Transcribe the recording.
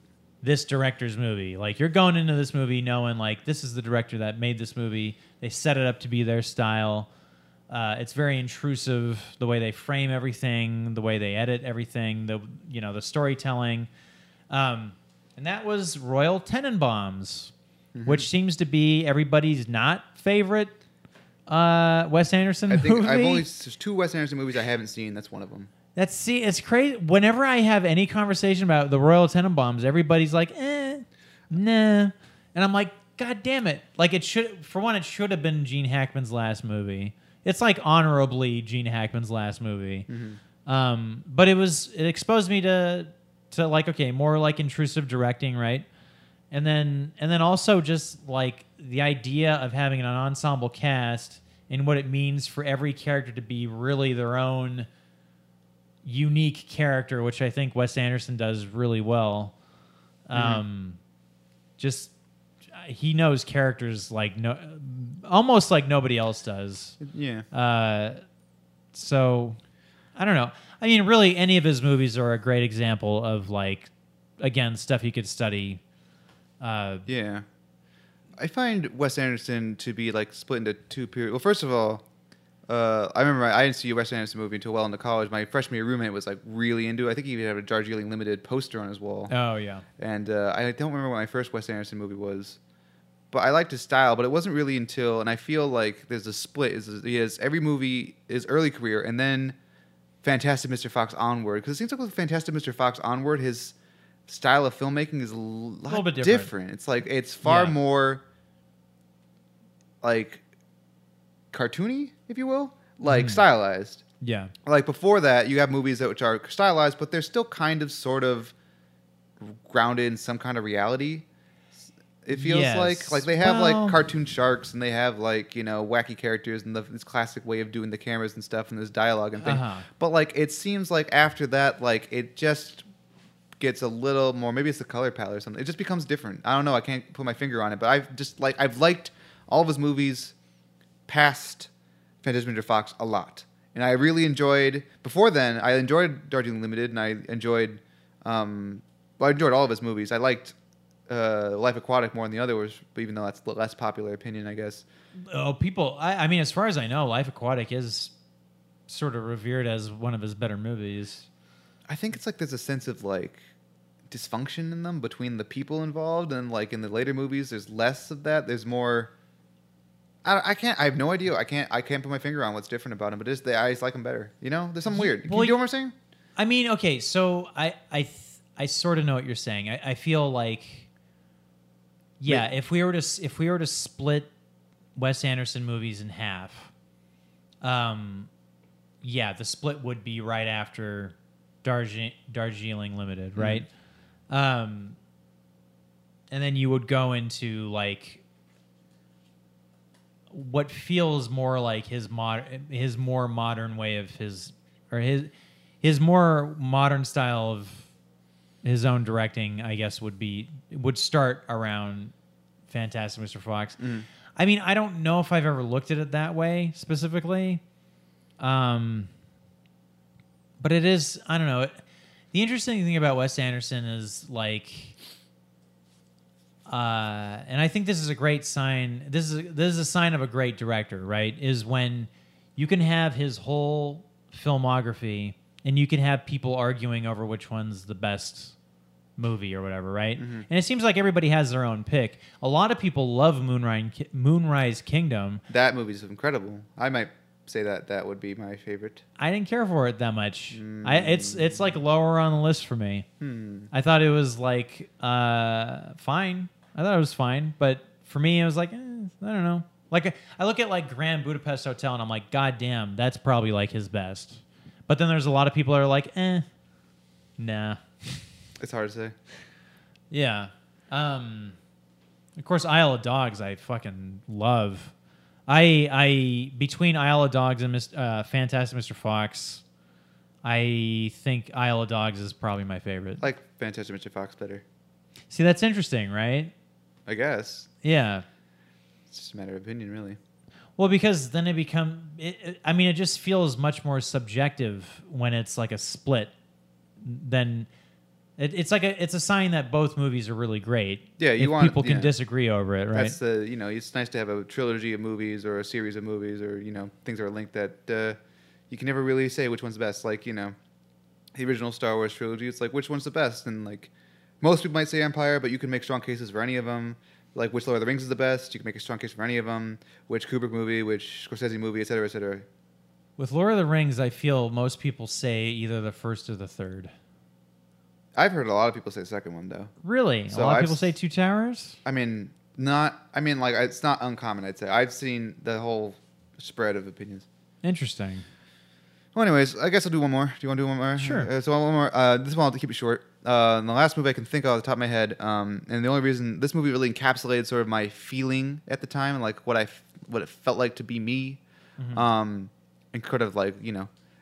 this director's movie. Like you're going into this movie knowing like this is the director that made this movie. They set it up to be their style. Uh, it's very intrusive the way they frame everything, the way they edit everything, the you know the storytelling, um, and that was Royal Tenenbaums, Mm-hmm. which seems to be everybody's not favorite uh, Wes Anderson I think movie. I've only there's two Wes Anderson movies I haven't seen. That's one of them. That's see, it's crazy. Whenever I have any conversation about the Royal Tenenbaums, everybody's like, "Eh, nah," and I'm like, "God damn it!" Like it should. For one, it should have been Gene Hackman's last movie. It's like honorably Gene Hackman's last movie. Um, but it was it exposed me to to like okay, more like intrusive directing, right? and then and then also just like the idea of having an ensemble cast and what it means for every character to be really their own unique character which i think wes anderson does really well um just he knows characters like no almost like nobody else does Yeah, uh, so I don't know. I mean, really, any of his movies are a great example of like, again, stuff you could study. Uh, yeah. I find Wes Anderson to be like split into two periods. Well, first of all, uh, I remember I, I didn't see a Wes Anderson movie until well into college. My freshman year roommate was like really into. it. I think he even had a Darjeeling Limited poster on his wall. oh yeah, and uh, I don't remember what my first Wes Anderson movie was, but I liked his style. But it wasn't really until, and I feel like there's a split. Is is every movie is early career, and then Fantastic Mr. Fox onward, because it seems like with Fantastic Mr. Fox onward, his style of filmmaking is a lot little bit different. different. It's like it's far Yeah. more like cartoony, if you will, like Mhm. stylized yeah, like before that, you have movies that which are stylized, but they're still kind of sort of grounded in some kind of reality. It feels Yes. like like they have Well- like cartoon sharks and they have like you know wacky characters and the, this classic way of doing the cameras and stuff and this dialogue and things. Uh-huh. But like it seems like after that, like it just gets a little more. Maybe it's the color palette or something. It just becomes different. I don't know. I can't put my finger on it, but I've just like I've liked all of his movies past Fantastic Mr. Fox a lot, and I really enjoyed. Before then, I enjoyed Darjeeling Limited, and I enjoyed. Um, well, I enjoyed all of his movies. I liked uh, Life Aquatic more than the other was, even though that's the less popular opinion, I guess. Oh, people. I, I mean, as far as I know, Life Aquatic is sort of revered as one of his better movies. I think it's like there's a sense of like dysfunction in them between the people involved, and like in the later movies, there's less of that. There's more. I, I can't. I have no idea. I can't. I can't put my finger on what's different about him. But it's the I just like him better. You know, there's something weird. Well, you know what I'm saying? I mean, okay, so I I th- I sort of know what you're saying. I, I feel like yeah, if we were to s- if we were to split Wes Anderson movies in half, um, yeah, the split would be right after Darje- Darjeeling Limited, right? Um, and then you would go into like what feels more like his mod- his more modern way of his or his his more modern style of his own directing, I guess would be would start around Fantastic Mr. Fox. I mean, I don't know if I've ever looked at it that way specifically. Um but it is, I don't know. It, the interesting thing about Wes Anderson is like uh, and I think this is a great sign. This is this is a sign of a great director, right? Is when you can have his whole filmography, and you can have people arguing over which one's the best movie or whatever, right? And it seems like everybody has their own pick. A lot of people love Moonrise Moonrise Kingdom. That movie's incredible. I might say that that would be my favorite. I didn't care for it that much. I, it's it's like lower on the list for me. I thought it was like uh, fine. I thought it was fine, but for me, it was like eh, I don't know. Like I look at like Grand Budapest Hotel, and I'm like, God damn, that's probably like his best. But then there's a lot of people that are like, eh, nah, It's hard to say. yeah. Um, of course, Isle of Dogs, I fucking love. I I between Isle of Dogs and Mr., uh, Fantastic Mr. Fox, I think Isle of Dogs is probably my favorite. Like Fantastic Mr. Fox better, See, that's interesting, right? I guess. Yeah. It's just a matter of opinion, really. Well, because then it become. It, it- I mean, it just feels much more subjective when it's like a split. Than it, it's like a it's a sign that both movies are really great. Yeah, you if want- people can yeah. disagree over it, right? That's the you know it's nice to have a trilogy of movies or a series of movies or you know things that are linked that uh, you can never really say which one's the best. Like you know, the original Star Wars trilogy, it's like which one's the best, and like most people might say Empire, but you can make strong cases for any of them. Like which Lord of the Rings is the best, you can make a strong case for any of them. Which Kubrick movie, which Scorsese movie, et cetera, et cetera. With Lord of the Rings, I feel most people say either the first or the third. I've heard a lot of people say the second one though. Really, a So lot of I've people s- say Two Towers. I mean, not. I mean, like it's not uncommon. I'd say I've seen the whole spread of opinions. Interesting. Well, anyways, I guess I'll do one more. Do you want to do one more? Sure. Uh, so one more. Uh, this one I'll keep it short. Uh, and the last movie I can think of off the top of my head, um, and the only reason this movie really encapsulated sort of my feeling at the time, and like what I f- what it felt like to be me, um, and kind of like you know,